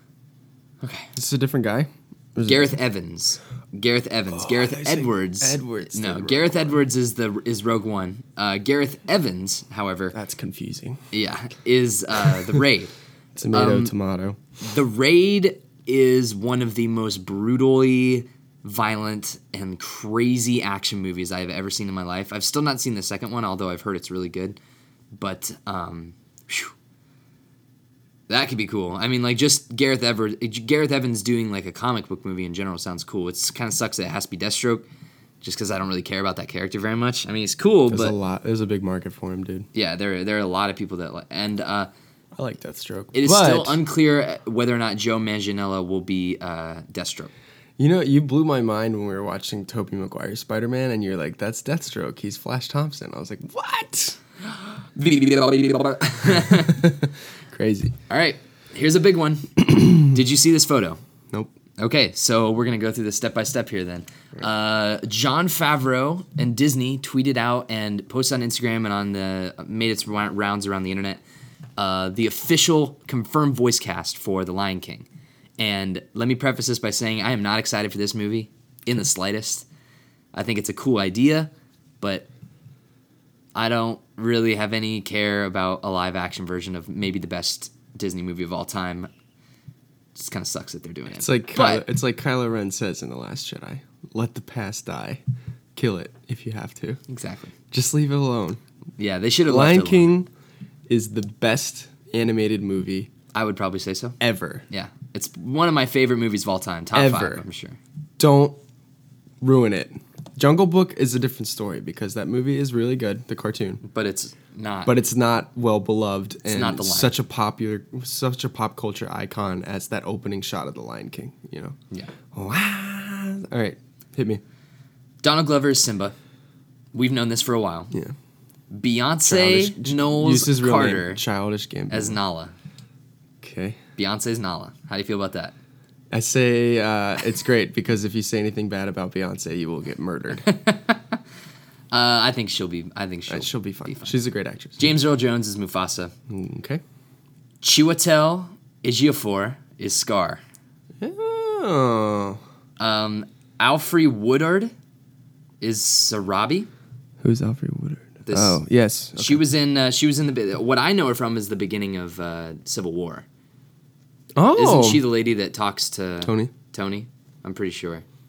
okay. This is a different guy. Or is it- Gareth Evans. Gareth Evans. Gareth Oh, thought you said Edwards. Edwards No, did Rogue Gareth Edwards is the is Rogue One. Uh, Gareth Evans, however, That's confusing. yeah, is uh, the Raid. Tomato, Um, tomato. The Raid is one of the most brutally violent and crazy action movies I have ever seen in my life. I've still not seen the second one, although I've heard it's really good. But um, phew. that could be cool. I mean, like just Gareth Evers, Gareth Evans doing like a comic book movie in general sounds cool. It's kind of sucks that it has to be Deathstroke, just because I don't really care about that character very much. I mean, it's cool, There's but a lot. There's a big market for him, dude. yeah, there there are a lot of people that like, and uh, I like Deathstroke. it is but, still unclear uh, whether or not Joe Manganiello will be uh, Deathstroke. you know, you blew my mind when we were watching Tobey Maguire's Spider Man, and you're like, "That's Deathstroke. He's Flash Thompson." I was like, "What? All Crazy." right, here's a big one. Did you see this photo? Nope. Okay, so we're gonna go through this step by step here. Then, uh, John Favreau and Disney tweeted out and posted on Instagram and on the made its rou- rounds around the internet uh, the official confirmed voice cast for The Lion King. And let me preface this by saying I am not excited for this movie in the slightest. I think it's a cool idea, but I don't really have any care about a live action version of maybe the best Disney movie of all time. Just kind of sucks that they're doing it. It's like uh, but Kylo, it's like Kylo Ren says in the Last Jedi: "Let the past die, kill it if you have to. exactly. Just leave it alone." Yeah, they should have left Lion it alone. King is the best animated movie I would probably say so. ever. Yeah, it's one of my favorite movies of all time. Top Ever. five, I'm sure. Don't ruin it. Jungle Book is a different story because that movie is really good, the cartoon, But it's not. but it's not well beloved and not The Lion. such a popular, such a pop culture icon as that opening shot of the Lion King. You know. yeah, Wow. All right, hit me. Donald Glover is Simba. We've known this for a while. Yeah. Beyonce Knowles use his real name, Carter Childish Gambino. as Nala. okay. Beyonce's Nala. How do you feel about that? I say uh, it's great because if you say anything bad about Beyonce, you will get murdered. Uh, I think she'll be. I think she'll. She'll be fine. She's a great actress. Mm, James Earl Jones is Mufasa. Okay. Chiwetel Ejiofor is Scar. Oh. Um, Alfre Woodard is Sarabi. Who's Alfred Woodard? This- oh, yes. Okay. She was in. Uh, she was in the. be- What I know her from is the beginning of uh, Civil War. oh. Isn't she the lady that talks to Tony? Tony, I'm pretty sure.